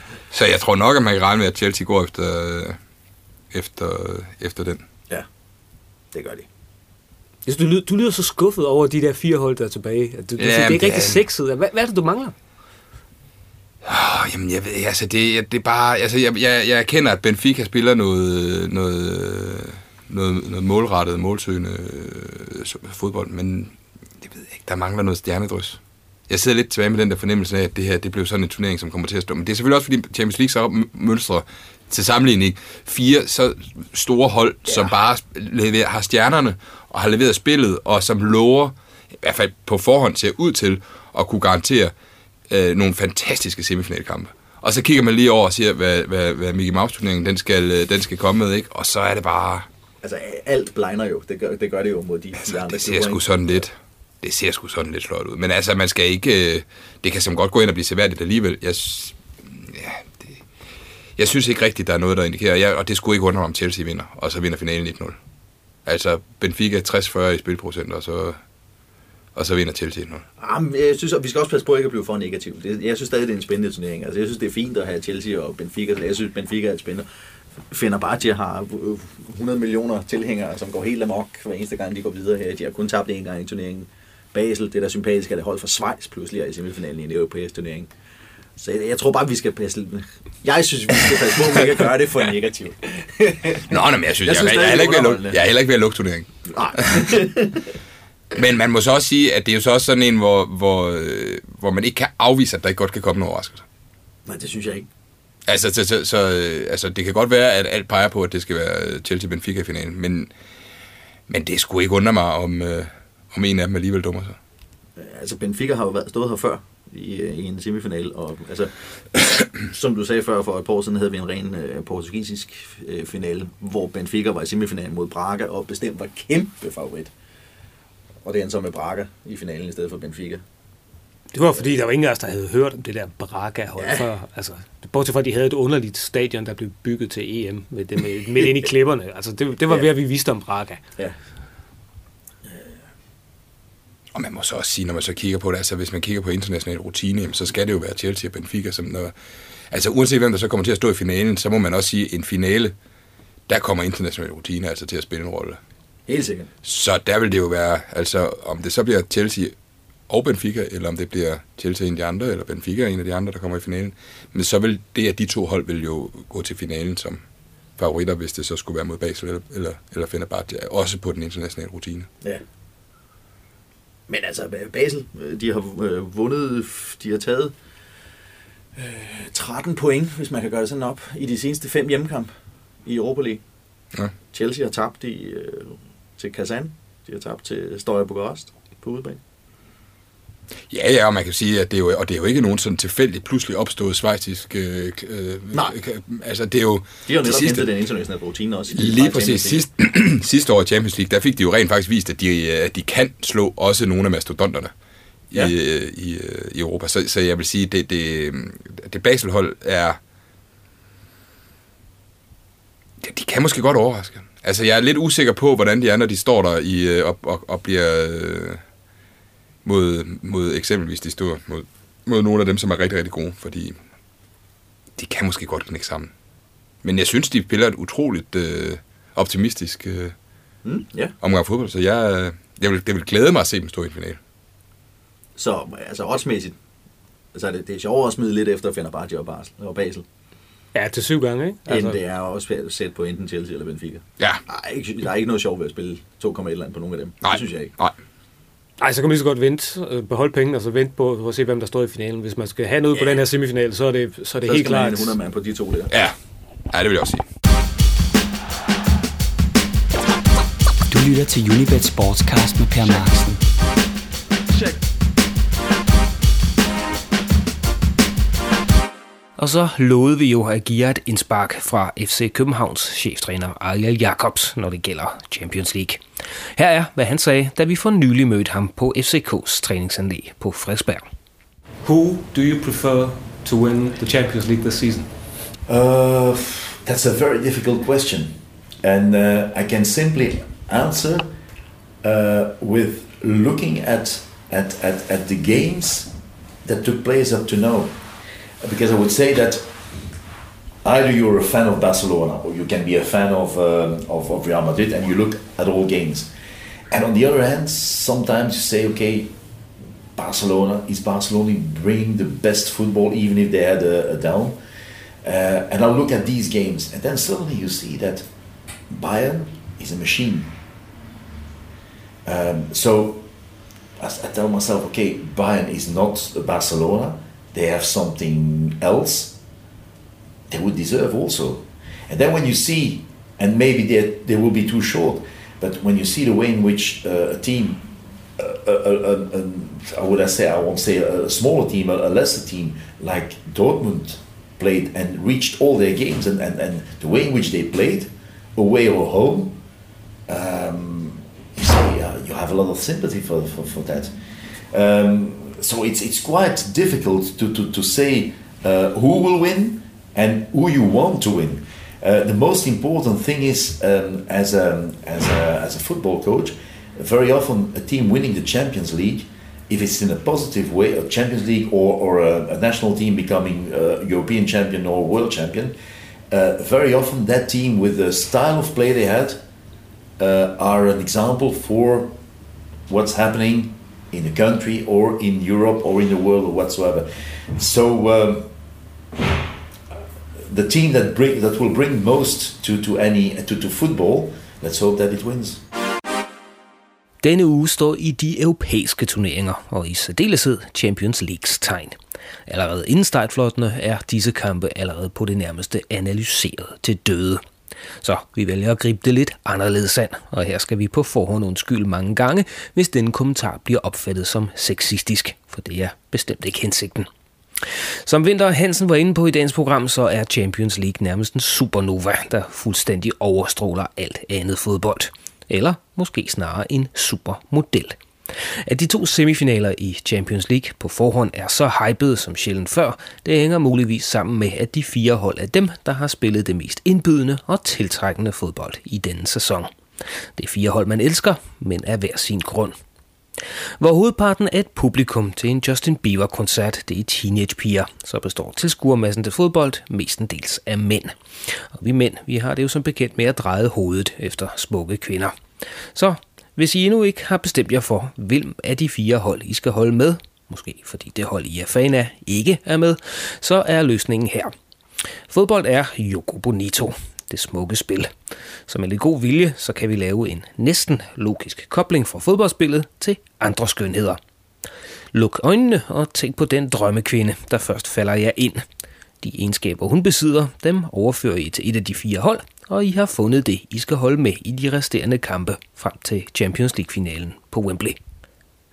Så jeg tror nok, at man kan regne med, at Chelsea går efter, efter, efter den. Ja, det gør de. Jeg synes, du, lyder, du lyder så skuffet over de der fire hold, der er tilbage. Du, du ja, det er ikke rigtig sexet. Hvad, hvad er det, du mangler? Oh, jamen, jeg ved, altså, det, det er bare, altså, jeg, jeg, jeg erkender, at Benfica spiller noget, noget, noget, noget målrettet, målsøgende øh, fodbold, men jeg ved ikke, der mangler noget stjernedrys. Jeg sidder lidt tilbage med den der fornemmelse af, at det her det blev sådan en turnering, som kommer til at stå. Men det er selvfølgelig også, fordi Champions League så mønstre til sammenligning fire så store hold, ja. som bare leverer, har stjernerne og har leveret spillet, og som lover, i hvert fald på forhånd ser ud til, at kunne garantere øh, nogle fantastiske semifinalkampe. Og så kigger man lige over og siger, hvad, hvad, hvad Mickey Mouse-turneringen den skal, øh, den skal komme med, ikke? og så er det bare... Altså, alt blinder jo. Det gør det, gør det jo mod de, altså, de andre Det ser sgu sådan lidt... Det ser sgu sådan lidt flot ud. Men altså, man skal ikke... Øh, det kan som godt gå ind og blive seværdigt alligevel. Jeg, ja, det, jeg synes ikke rigtigt, der er noget, der indikerer. Jeg, og det skulle ikke undre om Chelsea vinder, og så vinder finalen 1-0. Altså, Benfica 60-40 i spilprocent, og så og så vinder Chelsea nu. Jamen, jeg synes, og vi skal også passe på ikke at blive for negativ. Jeg synes stadig, det er en spændende turnering. Altså, jeg synes, det er fint at have Chelsea og Benfica. Jeg synes, Benfica er et spændende. Fenerbahce har 100 millioner tilhængere, som går helt amok hver eneste gang, de går videre her. De har kun tabt en gang i turneringen. Basel, det der sympatisk, er det hold for Schweiz pludselig er i semifinalen i en europæisk turnering. Så jeg, jeg tror bare, vi skal passe Jeg synes, vi skal passe på, at vi ikke gøre det for negativt. Nå, nej, men jeg synes, jeg, jeg, jeg, jeg, er heller ikke ved at lukke, jeg er heller ikke ved at lukke turneringen. Nej. Men man må så også sige, at det er jo så også sådan en, hvor, hvor, øh, hvor man ikke kan afvise, at der ikke godt kan komme en overraskelse. Nej, det synes jeg ikke. Altså, så, så, så, altså, det kan godt være, at alt peger på, at det skal være Chelsea-Benfica i finalen, men, men det skulle ikke undre mig, om, øh, om en af dem alligevel dummer sig. Altså, Benfica har jo været, stået her før i, øh, i en semifinal, og altså, som du sagde før, for et par år siden havde vi en ren øh, portugisisk øh, finale, hvor Benfica var i semifinalen mod Braga, og bestemt var kæmpe favorit. Og det endte så med Braga i finalen i stedet for Benfica. Det var fordi, der var ingen af os, der havde hørt om det der Braga-hold ja. før. Altså, bortset fra, at de havde et underligt stadion, der blev bygget til EM med det med, midt ind i klipperne. Altså, det, det var ja. ved, at vi vidste om Braga. Ja. Og man må så også sige, når man så kigger på det, altså hvis man kigger på international rutine, så skal det jo være Chelsea og Benfica. Som når, altså uanset hvem der så kommer til at stå i finalen, så må man også sige, at en finale, der kommer international rutine altså til at spille en rolle. Helt sikkert. Så der vil det jo være, altså om det så bliver Chelsea og Benfica, eller om det bliver Chelsea en af de andre, eller Benfica en af de andre, der kommer i finalen. Men så vil det, at de to hold vil jo gå til finalen som favoritter, hvis det så skulle være mod Basel eller, eller, eller Fenerbahce, også på den internationale rutine. Ja. Men altså, Basel, de har øh, vundet, de har taget 13 point, hvis man kan gøre det sådan op, i de seneste fem hjemmekamp i Europa League. Ja. Chelsea har tabt i øh, til Kazan. De har tabt til Stoja Bukarest på udebane. Ja, ja, og man kan sige, at det er jo, og det er jo ikke nogen sådan tilfældigt pludselig opstået svejtisk... Øh, øh, Nej. Altså, det er jo... De har jo netop sidste, hentet den internationale rutine også. Lige præcis. Sidste, sidste år i Champions League, der fik de jo rent faktisk vist, at de, at de kan slå også nogle af mastodonterne ja. i, i, i Europa. Så, så jeg vil sige, det, det, det Baselhold er... De kan måske godt overraske. Altså, jeg er lidt usikker på, hvordan de andre, de står der i, øh, og, og, og bliver øh, mod, mod eksempelvis de store, mod, mod nogle af dem, som er rigtig, rigtig gode, fordi de kan måske godt knække sammen. Men jeg synes, de spiller et utroligt øh, optimistisk øh, mm, yeah. omgang fodbold, så jeg, jeg vil, det vil glæde mig at se dem stå i en finale. Så altså oddsmæssigt, Altså, det, det er sjovere at smide lidt efter Fenerbahce og Basel. Og Basel. Ja, til syv gange, ikke? Altså. End det er også sæt på enten Chelsea eller Benfica. Ja. Ikke, der er ikke noget sjovt ved at spille 2,1 eller på nogle af dem. Nej. Det synes jeg ikke. Nej. Nej, så kan man lige så godt vente, øh, beholde pengene, og så vente på, at se, hvem der står i finalen. Hvis man skal have noget på den her semifinal, så er det, så er det Så helt skal man have klart. 100 mand på de to der. Ja. ja, det vil jeg også sige. Du lytter til Unibet Sportscast med Per Marksen. Og så lovede vi jo at give et indspark fra FC Københavns cheftræner Ariel Jacobs, når det gælder Champions League. Her er, hvad han sagde, da vi for nylig mødte ham på FCK's træningsanlæg på Frederiksberg. Who do you prefer to win the Champions League this season? Uh, that's a very difficult question, and uh, I can simply answer uh, with looking at, at at at the games that took place up to now, because I would say that either you're a fan of Barcelona or you can be a fan of um, of, of Real Madrid, and you look at all games, and on the other hand, sometimes you say, okay. Barcelona is Barcelona bringing the best football, even if they had a, a down. Uh, and I look at these games, and then suddenly you see that Bayern is a machine. Um, so I, I tell myself, okay, Bayern is not Barcelona. They have something else. They would deserve also. And then when you see, and maybe they, they will be too short, but when you see the way in which uh, a team, uh, uh, uh, uh, how would I say, I won't say a smaller team, a, a lesser team like Dortmund played and reached all their games and, and, and the way in which they played, away or home, um, you see, uh, you have a lot of sympathy for, for, for that. Um, so it's, it's quite difficult to, to, to say uh, who will win and who you want to win. Uh, the most important thing is, um, as, a, as, a, as a football coach, very often a team winning the Champions League if it's in a positive way, a Champions League or, or a, a national team becoming a European champion or world champion, uh, very often that team with the style of play they had uh, are an example for what's happening in the country or in Europe or in the world or whatsoever. So um, the team that bring that will bring most to, to any to, to football, let's hope that it wins. Denne uge står i de europæiske turneringer, og i særdeleshed Champions Leagues tegn. Allerede inden startflottene er disse kampe allerede på det nærmeste analyseret til døde. Så vi vælger at gribe det lidt anderledes an, og her skal vi på forhånd undskylde mange gange, hvis denne kommentar bliver opfattet som sexistisk, for det er bestemt ikke hensigten. Som Vinter Hansen var inde på i dagens program, så er Champions League nærmest en supernova, der fuldstændig overstråler alt andet fodbold eller måske snarere en supermodel. At de to semifinaler i Champions League på forhånd er så hypede som sjældent før, det hænger muligvis sammen med, at de fire hold er dem, der har spillet det mest indbydende og tiltrækkende fodbold i denne sæson. Det er fire hold, man elsker, men af hver sin grund. Hvor hovedparten er et publikum til en Justin Bieber-koncert, det er teenagepiger, så består tilskuermassen til fodbold mestendels af mænd. Og vi mænd, vi har det jo som bekendt med at dreje hovedet efter smukke kvinder. Så hvis I endnu ikke har bestemt jer for, hvem af de fire hold I skal holde med, måske fordi det hold I er fan af ikke er med, så er løsningen her. Fodbold er Yoko Bonito, det smukke spil. Så med lidt god vilje, så kan vi lave en næsten logisk kobling fra fodboldspillet til andre skønheder. Luk øjnene og tænk på den drømmekvinde, der først falder jer ind. De egenskaber, hun besidder, dem overfører I til et af de fire hold, og I har fundet det, I skal holde med i de resterende kampe frem til Champions League-finalen på Wembley.